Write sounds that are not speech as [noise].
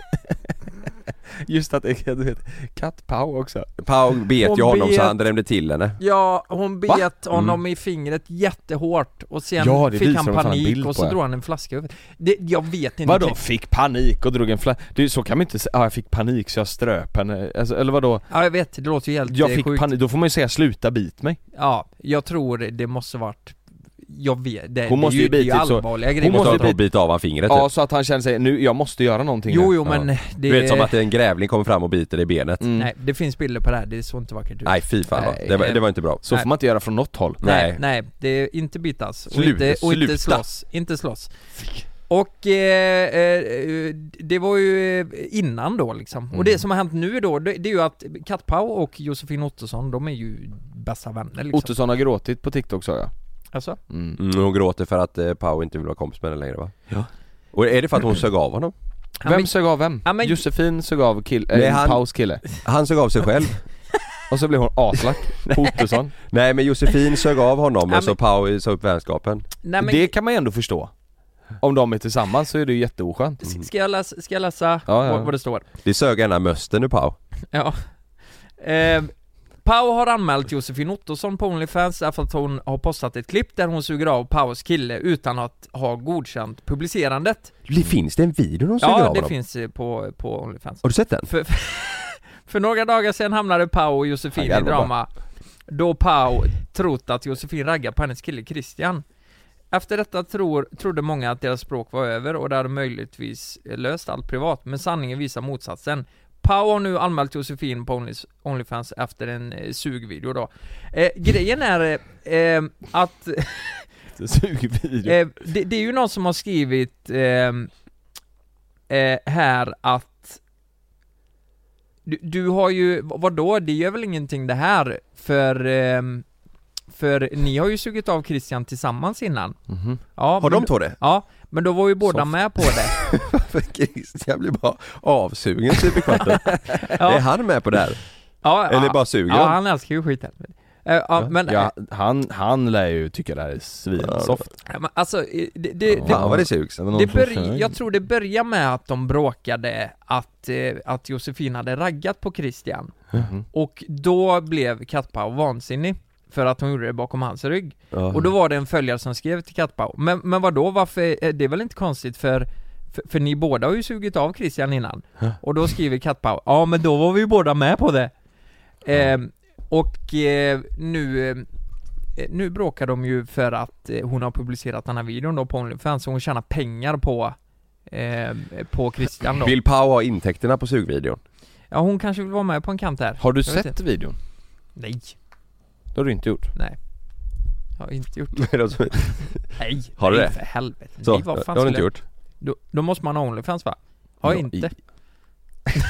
Just att det du vet, Kattpau också. Pau bet Hon ju honom bet. så han drämde till henne. Ja, hon bet Va? Mm. honom i fingret jättehårt och sen Ja, det fick visar han de fan en panik bild och på, så ja. drog han en flaska över. Det, jag vet inte. Vadå fick panik och drog en flaska? Du så kan man inte säga, ah, jag fick panik så jag ströp henne, alltså, eller vadå? Ja, jag vet. Det låter ju helt Jag eh, fick sjukt. panik, då får man ju säga sluta bit mig. Ja, jag tror det måste varit jag vet, det, Hon måste det, ju är det är ju bitit så- allvarliga grejer. Hon måste måste ha på bli- att bita av han fingret Ja, typ. så att han känner sig, nu, jag måste göra någonting Jo, nu. jo men det... Du vet som att en grävling kommer fram och biter dig i benet. Mm. Nej, det finns bilder på det här, det såg inte vackert ut. Nej fy fan vad- Nej, det, var, eh, det var inte bra. Så får man inte göra från något håll. Nej, Nej. nej, det är inte bitas och Sluta, inte, och inte sluta. slåss, inte slåss Och eh, eh, det var ju eh, innan då liksom, och Mm. det som har hänt nu då, det, det är ju att Kat Pau och Josefin Ottosson, de är ju bästa vänner liksom Ottosson har gråtit på TikTok sa jag. Alltså? Mm. Mm, hon gråter för att eh, Pau inte vill vara kompis med henne längre va? Ja. Och är det för att hon sög av honom? Ja, Vem men- sög av vem? Ja, men- Josefin sög av kill, Nej, äh, han- Paus kille. Han sög av sig [laughs] själv. Och så blev hon [laughs] aslack på Ottosson. Nej men Josefin sög av honom Ja, och så men- Pau sa upp vänskapen. Nej men, Det kan man ju ändå förstå. Om de är tillsammans så är det ju jätteoskönt. s- ska jag läsa, ska jag läsa Ja, ja. Vad, vad det står? Det sög ena mösten ur Pau. Ja eh, Pau har anmält Josefin Ottosson på Onlyfans därför att hon har postat ett klipp där hon suger av Paus kille utan att ha godkänt publicerandet Det finns det en video de sög av Mm. Ja, honom? det finns eh, på, på Onlyfans. Har du sett den? För, för några dagar sedan hamnade Pau och Josefin i jävlar, drama, då Pau trott att Josefin raggar på hennes kille Christian. Efter detta tror, trodde många att deras språk var över och det hade möjligtvis eh, löst allt privat, men sanningen visar motsatsen. Pau har nu anmält Josefin på Onlys- Onlyfans efter en eh, sugvideo då. Eh, grejen är eh, eh, att [laughs] Sugvideo. Eh, det, det är ju någon som har skrivit ehm, eh, här att du, du har ju, vad- vadå, det gör väl ingenting det här, för, ehm, för ni har ju sugit av Christian tillsammans innan. Mhm. Ja, Har men, de två det? Ja, men då var ju båda Soft. med på det. [laughs] För Christian blir bara avsugen typ i kvarten. Är [laughs] Ja, han med på det här? ja, Eller ja, bara sugen? ja, han älskar ju skiten. Eh, ja, men, Ja, han, han lär ju tycka det här är svinsoft. eh, men alltså, eh, det, det, det, Fan vad det sugs. Någon Det som bör, säger- jag tror det börjar med att de bråkade att, eh, att Josefin hade raggat på Christian Mhm. Och då blev Kattpau vansinnig För att hon gjorde det bakom hans rygg Och då var det en följare som skrev till Kattpau Men, men vadå, varför, eh, det är väl inte konstigt för för, för ni båda har ju sugit av Christian innan Och då skriver Kattpau Ja men då var vi ju båda med på det Ehm, Och eh, nu eh, Eh, Nu bråkar de ju för att eh, hon har publicerat den här videon då på Onlyfans och hon tjänar pengar på eh, på Christian då. Vill Pau ha intäkterna på sugvideon? [laughs] Ja hon kanske vill vara med på en kant här. Har du Jag vet sett videon? Nej, Det har du inte gjort. jag har inte gjort. Nej, Har du nej, det? för helvete. Så, nej, vad det fan har du skulle inte jag- gjort. Då, då måste man ha Onlyfans va? Har jag Ja, inte.